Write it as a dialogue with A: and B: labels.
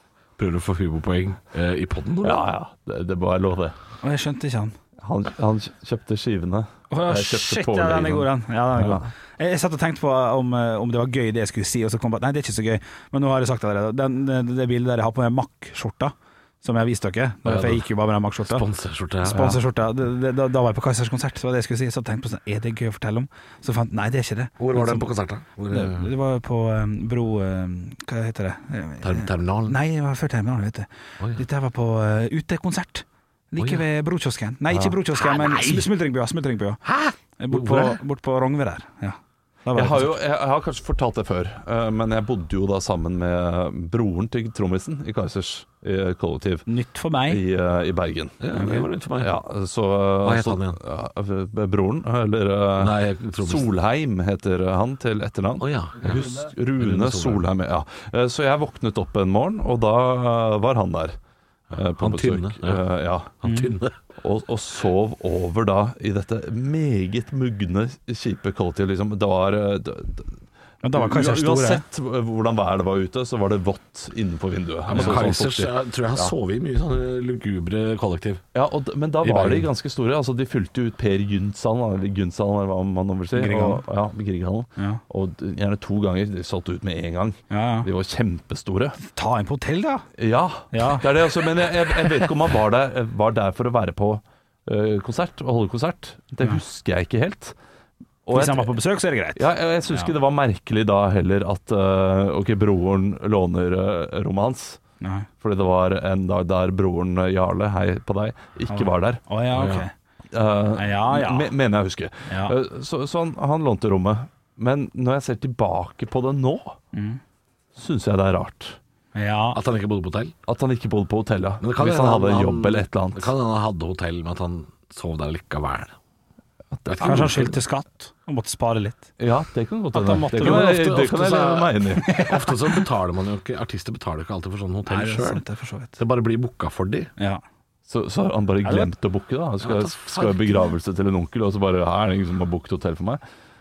A: Prøvde å få humorpoeng eh, i poden nå.
B: Ja ja, det, det må jeg love.
C: Å, jeg skjønte ikke han.
B: Han, han kjøpte skivene.
C: Å, ja,
B: Jeg kjøpte
C: shit, ja, den er
B: påleggen.
C: god, den. Ja, den er
B: Ja.
C: god. Jeg, jeg satt og tenkte på om, eh, om det var gøy det jeg skulle si, og så kom jeg på at nei, det er ikke så gøy. Men nå har jeg sagt det allerede. Den, det, det bildet der jeg har på meg Mack-skjorta, som jeg har vist dere,
A: Ja,
C: for
A: det-
C: jeg gikk jo bare med den Mack-skjorta.
A: Sponsorskjorte. Ja.
C: Sponsorskjorta. Det- det- Da, da var jeg på Kaizers konsert, så var det jeg skulle si. Så tenkte jeg på sånn, er det gøy å fortelle om? Så fant nei, det er ikke det.
A: Hvor var den på konserten? Hvor,
C: Det,
A: eh,
C: det var på eh, Bro eh, Hva heter det? Eh,
A: ter terminalen?
C: Nei, det var før terminalen, vet du.
A: Oi, ja.
C: Dette her var på eh, utekonsert.
A: Oi,
C: Like
A: ja. Ah.
C: ved Brokiosken. Nei, ikke Brokiosken, men sm- Smultringbua. Smultringbua. Eh, Bort på,
A: Hvor er det?
C: bort på Rongve der. Ja. Da var det
B: Jeg har,
C: konsert.
B: jo, jeg, jeg har kanskje fortalt det før, eh, men jeg bodde jo da sammen med broren til trommisen i Kaizers eh, kollektiv
C: Nytt for meg.
B: i, eh, i Bergen.
A: Ja, det var litt for meg.
B: Ja, så,
A: Hva het
B: så-
A: han
B: Ja, broren, eller eh,
A: Nei, jeg tror
B: Solheim heter han til etternavn.
A: Å ja. ja.
B: Husk, Rune,
A: Rune Solheim.
B: Solheim. ja. Eh, Så jeg våknet opp en morgen, og da eh, var han der. eh, På
A: han
B: besøk.
A: tynne, ja.
B: Eh, Ja.
A: Han tynne.
B: Og, og sov over da i dette meget mugne, kjipe kollektivet. Liksom. Det var eh, d- d-
C: Men da var Kaizers
B: Ua-
C: store.
B: Uansett eh, hvordan været det var ute, så var det vått innenfor vinduet.
A: Men
B: Så- sånn
A: Kaizers
B: fuktig.
A: jeg tror jeg har sovet i mye sånne lugubre kollektiv.
B: ja, og, d- men da
A: I
B: var de
A: Bergen.
B: ganske store. Altså, de fulgte jo ut Per Gynsalen, eller Gynsalen, eller hva man nå vil si.
C: Grieghallen.
B: Og, ja, Grieghallen.
C: Ja.
B: Og d- gjerne to ganger. De solgte ut med en gang.
C: Ja,
B: De
C: ja.
B: var kjempestore.
C: Ta en på hotell, da.
B: Ja,
C: Ja.
B: det er det altså. Men jeg, jeg, jeg vet ikke om han var der, var der for å være på øh, konsert, og holde konsert. Det husker jeg ikke helt. Og
C: Hvis
B: jeg-
C: han var på besøk, så er det greit.
B: Ja, jeg, jeg syns ikke det var merkelig da heller at øh, Ok, broren låner øh, rommet hans.
C: Nei.
B: Fordi det var en dag der broren øh, Jarle, hei på deg, ikke var der.
C: Å ja, ok.
B: Eh,
C: Ja, ja.
B: me- Mener jeg å huske.
C: Ja.
B: Eh, så så han, han lånte rommet. Men når jeg ser tilbake på det nå,
C: Mm.
B: syns jeg det er rart.
C: Ja.
A: At han ikke bodde på hotell.
B: At han ikke bodde på hotellet.
A: Men det kan
B: Hvis han
A: hende
B: hadde
A: han-
B: jobb eller et eller
A: Det
B: annet.
A: kan hende han hadde hotell, men at han sov der likevel.
C: Kanskje han skyldte skatt og måtte spare litt.
B: Ja, det kan godt
C: At han
B: hende.
C: måtte-
B: Det
A: Men
B: kan jeg,
A: ofte-
B: det kan
A: ofte
B: jeg leve
A: så er-
B: meg inn i.
A: Ofte så betaler man jo ikke Artister betaler jo ikke alltid for sånn hotell
C: det er
A: sjøl.
C: sant, det er for så vidt.
A: Det bare blir booka for de.
C: Ja.
B: Så, så har han bare
C: det-
B: glemt å booke, da. Han
A: Ja,
B: Skal,
A: da
B: skal i
A: farken.
B: begravelse til en onkel, og så bare Her er det ingen som har booket hotell for meg.